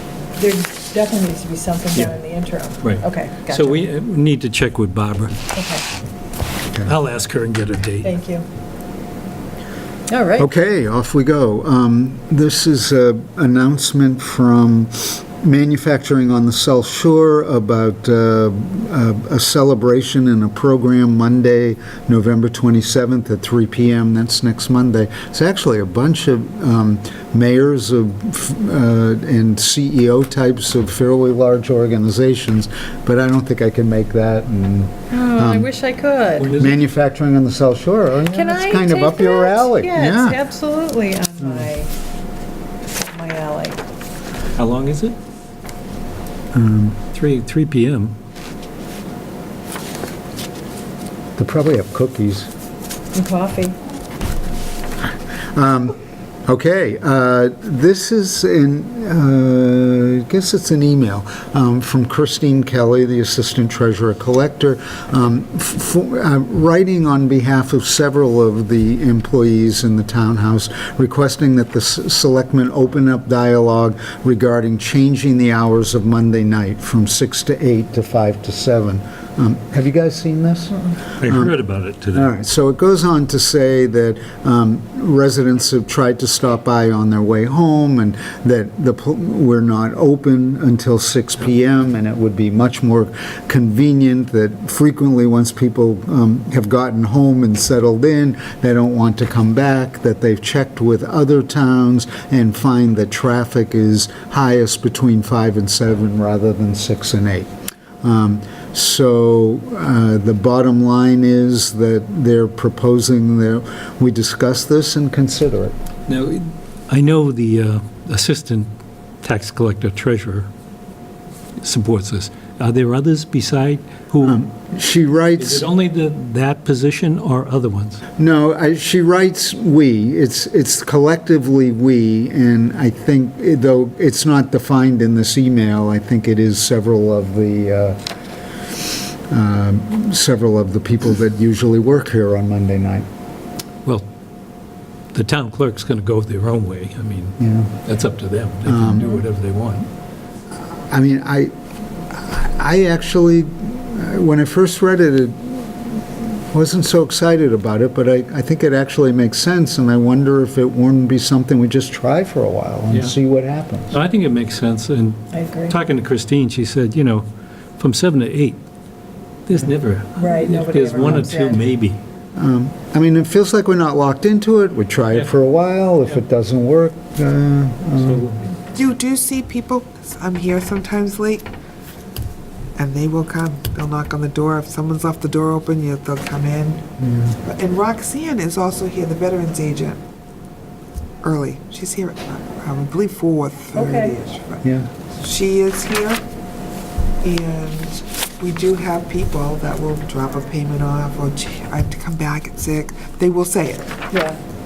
there definitely needs to be something done in the interim. Right. Okay, gotcha. So we uh, need to check with Barbara. Okay, I'll ask her and get a date. Thank you. All right. Okay, off we go. Um, This is an announcement from manufacturing on the South Shore about uh, a a celebration and a program Monday, November 27th at 3 PM. That's next Monday. It's actually a bunch of um, mayors of uh, and CEO types of fairly large organizations, but I don't think I can make that. And Oh, I wish I could. When is it? Manufacturing on the South Shore, oh, Um, yeah, Can I that's take kind of up your that? alley. Yes, Yeah. Mm. absolutely, on my, up my alley. How long is it? 3, 3 PM. They probably have cookies. And coffee. Okay, uh, this is in, uh, I guess it's an email um, from Christine Kelly, the Assistant Treasurer Collector, um, f- for- uh, writing on behalf of several of the employees in the townhouse, requesting that the s- selectmen open up dialogue regarding changing the hours of Monday night from 6 to 8 to 5 to 7. Um, Have you guys seen this? I heard about it All today. right, so it goes on to say that um, residents have tried to stop by on their way home, and that the, pl- we're not open until 6 PM, and it would be much more convenient that frequently, once people um, have gotten home and settled in, they don't want to come back, that they've checked with other towns and find that traffic is highest between 5 and 7 rather than 6 and 8. Um, So uh, the bottom line is that they're proposing that we discuss this and consider it. Now, I know the uh, Assistant Tax Collector Treasurer supports this. Are there others beside who, She is writes, it only the- that position or other ones? no, I- she writes "we." It's it's collectively "we," and I think, eh, though it's not defined in this email, I think it is several of the, uh, um, several of the people that usually work here on Monday night. Well, the town clerk's going to go their own way. I mean, Yeah. that's up to them. They can do whatever they want. I mean, I, I actually, uh, when I first read it, it wasn't so excited about it, but I, I think it actually makes sense, and I wonder if it wouldn't be something we just try for a while Yeah. and see what happens. No, I think it makes sense, and I agree. talking to Christine, she said, you know, from seven to eight, there's never, Right, if nobody there's ever one or comes two, in. maybe. I mean, it feels like we're not locked into it, we try Yeah. it for a while, if it doesn't work, uh, So You do see people, 'cause I'm here sometimes late, and they will come. They'll knock on the door. If someone's left the door open, you, they'll come in. But- And Roxanne is also here, the veterans agent, early. She's here, at, I believe, 4:30-ish. but yeah. She is here, and we do have people that will drop a payment off, or "Gee, I have to come back at six. They will say it Yeah.